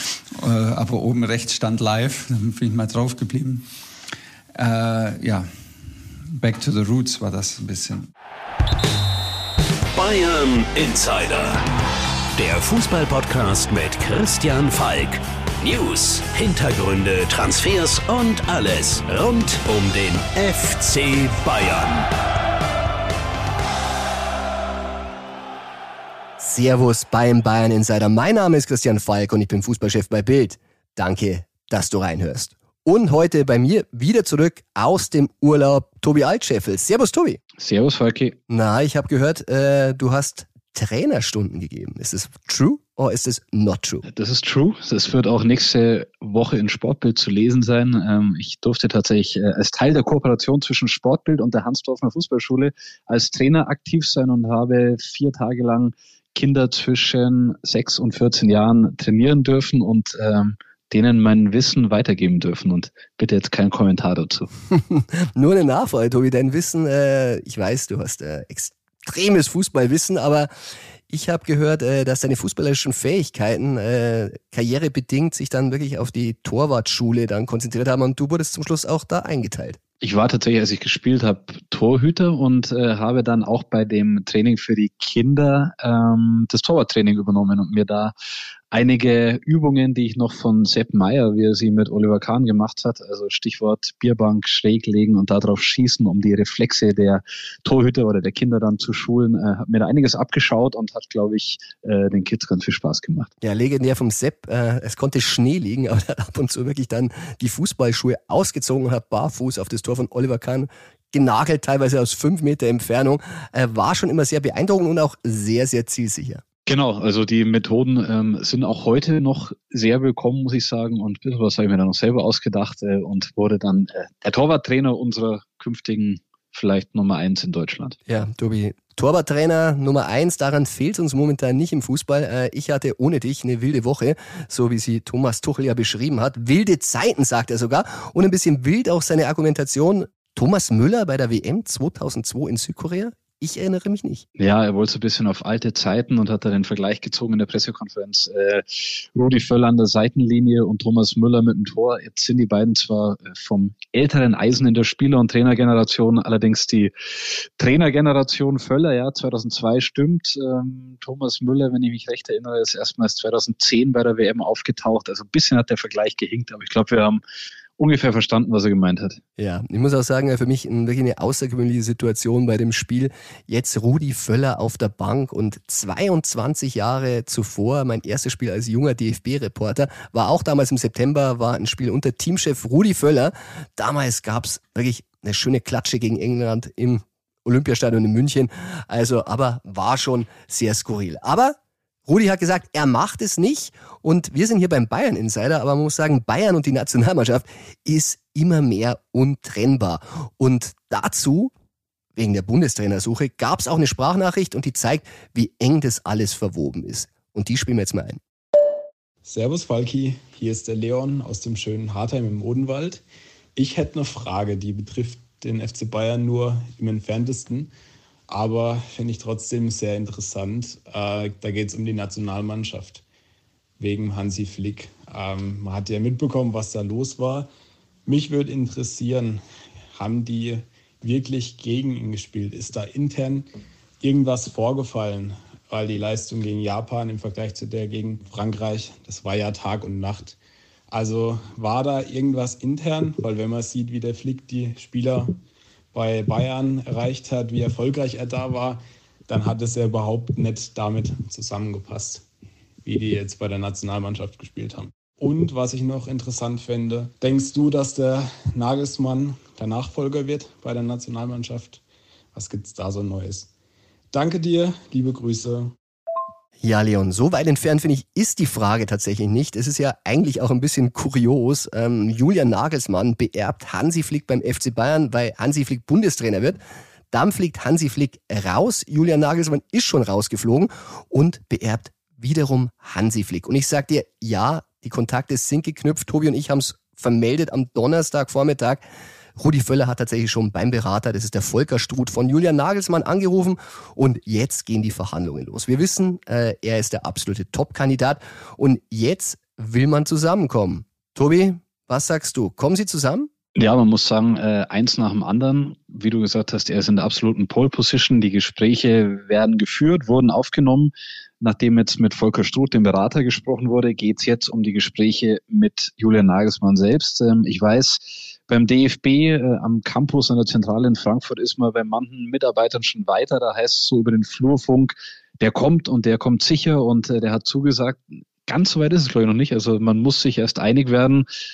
Äh, aber oben rechts stand live, dann bin ich mal drauf geblieben. Äh, ja, Back to the Roots war das ein bisschen. Bayern Insider. Der Fußballpodcast mit Christian Falk. News, Hintergründe, Transfers und alles rund um den FC Bayern. Servus beim Bayern Insider. Mein Name ist Christian Falk und ich bin Fußballchef bei Bild. Danke, dass du reinhörst. Und heute bei mir wieder zurück aus dem Urlaub Tobi Altscheffel. Servus Tobi. Servus Falki. Na, ich habe gehört, äh, du hast Trainerstunden gegeben. Ist es true oder ist es not true? Das ist true. Das wird auch nächste Woche in Sportbild zu lesen sein. Ähm, ich durfte tatsächlich äh, als Teil der Kooperation zwischen Sportbild und der Hansdorfer Fußballschule als Trainer aktiv sein und habe vier Tage lang Kinder zwischen sechs und 14 Jahren trainieren dürfen und ähm, denen mein Wissen weitergeben dürfen. Und bitte jetzt kein Kommentar dazu. Nur eine Nachfrage, Tobi. Dein Wissen, äh, ich weiß, du hast äh, extremes Fußballwissen, aber ich habe gehört, äh, dass deine fußballerischen Fähigkeiten äh, karrierebedingt sich dann wirklich auf die Torwartschule dann konzentriert haben und du wurdest zum Schluss auch da eingeteilt. Ich war tatsächlich, als ich gespielt habe, Torhüter und äh, habe dann auch bei dem Training für die Kinder ähm, das Torwarttraining übernommen und mir da einige Übungen, die ich noch von Sepp Meyer, wie er sie mit Oliver Kahn gemacht hat, also Stichwort Bierbank schräg legen und darauf schießen, um die Reflexe der Torhüter oder der Kinder dann zu schulen, äh, hat mir da einiges abgeschaut und hat, glaube ich, äh, den Kids ganz viel Spaß gemacht. Ja, legendär vom Sepp. Äh, es konnte Schnee liegen, aber er hat ab und zu wirklich dann die Fußballschuhe ausgezogen und hat barfuß auf das Tor von Oliver Kahn genagelt, teilweise aus fünf Meter Entfernung. Er war schon immer sehr beeindruckend und auch sehr, sehr zielsicher. Genau, also die Methoden ähm, sind auch heute noch sehr willkommen, muss ich sagen. Und was habe ich mir dann noch selber ausgedacht äh, und wurde dann äh, der Torwarttrainer unserer künftigen vielleicht Nummer eins in Deutschland. Ja, Tobi, Torwarttrainer Nummer eins, daran fehlt uns momentan nicht im Fußball. Äh, ich hatte ohne dich eine wilde Woche, so wie sie Thomas Tuchel ja beschrieben hat. Wilde Zeiten, sagt er sogar. Und ein bisschen wild auch seine Argumentation. Thomas Müller bei der WM 2002 in Südkorea ich erinnere mich nicht. Ja, er wollte so ein bisschen auf alte Zeiten und hat da den Vergleich gezogen in der Pressekonferenz. Äh, Rudi Völler an der Seitenlinie und Thomas Müller mit dem Tor. Jetzt sind die beiden zwar äh, vom älteren Eisen in der Spieler- und Trainergeneration, allerdings die Trainergeneration Völler, ja, 2002 stimmt. Ähm, Thomas Müller, wenn ich mich recht erinnere, ist erstmals 2010 bei der WM aufgetaucht. Also ein bisschen hat der Vergleich gehinkt, aber ich glaube, wir haben ungefähr verstanden, was er gemeint hat. Ja, ich muss auch sagen, für mich wirklich eine außergewöhnliche Situation bei dem Spiel. Jetzt Rudi Völler auf der Bank und 22 Jahre zuvor, mein erstes Spiel als junger DFB-Reporter, war auch damals im September, war ein Spiel unter Teamchef Rudi Völler. Damals gab's wirklich eine schöne Klatsche gegen England im Olympiastadion in München. Also, aber war schon sehr skurril. Aber Rudi hat gesagt, er macht es nicht. Und wir sind hier beim Bayern Insider, aber man muss sagen, Bayern und die Nationalmannschaft ist immer mehr untrennbar. Und dazu, wegen der Bundestrainersuche, gab es auch eine Sprachnachricht und die zeigt, wie eng das alles verwoben ist. Und die spielen wir jetzt mal ein. Servus Falki, hier ist der Leon aus dem schönen Hartheim im Odenwald. Ich hätte eine Frage, die betrifft den FC Bayern nur im entferntesten aber finde ich trotzdem sehr interessant. Äh, da geht es um die Nationalmannschaft wegen Hansi Flick. Ähm, man hat ja mitbekommen, was da los war. Mich würde interessieren, haben die wirklich gegen ihn gespielt? Ist da intern irgendwas vorgefallen? Weil die Leistung gegen Japan im Vergleich zu der gegen Frankreich, das war ja Tag und Nacht. Also war da irgendwas intern? Weil wenn man sieht, wie der Flick die Spieler bei Bayern erreicht hat, wie erfolgreich er da war, dann hat es ja überhaupt nicht damit zusammengepasst, wie die jetzt bei der Nationalmannschaft gespielt haben. Und was ich noch interessant finde, denkst du, dass der Nagelsmann der Nachfolger wird bei der Nationalmannschaft? Was gibt es da so Neues? Danke dir, liebe Grüße. Ja, Leon, so weit entfernt, finde ich, ist die Frage tatsächlich nicht. Es ist ja eigentlich auch ein bisschen kurios. Ähm, Julian Nagelsmann beerbt Hansi Flick beim FC Bayern, weil Hansi Flick Bundestrainer wird. Dann fliegt Hansi Flick raus. Julian Nagelsmann ist schon rausgeflogen und beerbt wiederum Hansi Flick. Und ich sag dir, ja, die Kontakte sind geknüpft. Tobi und ich haben es vermeldet am Donnerstagvormittag. Rudi Völler hat tatsächlich schon beim Berater, das ist der Volker Struth von Julian Nagelsmann, angerufen und jetzt gehen die Verhandlungen los. Wir wissen, äh, er ist der absolute Top-Kandidat und jetzt will man zusammenkommen. Tobi, was sagst du? Kommen sie zusammen? Ja, man muss sagen, äh, eins nach dem anderen. Wie du gesagt hast, er ist in der absoluten Pole Position. Die Gespräche werden geführt, wurden aufgenommen. Nachdem jetzt mit Volker Struth, dem Berater, gesprochen wurde, geht es jetzt um die Gespräche mit Julian Nagelsmann selbst. Ähm, ich weiß, beim DFB äh, am Campus an der Zentrale in Frankfurt ist man bei manchen Mitarbeitern schon weiter. Da heißt es so über den Flurfunk, der kommt und der kommt sicher und äh, der hat zugesagt. Ganz so weit ist es, glaube ich, noch nicht. Also man muss sich erst einig werden.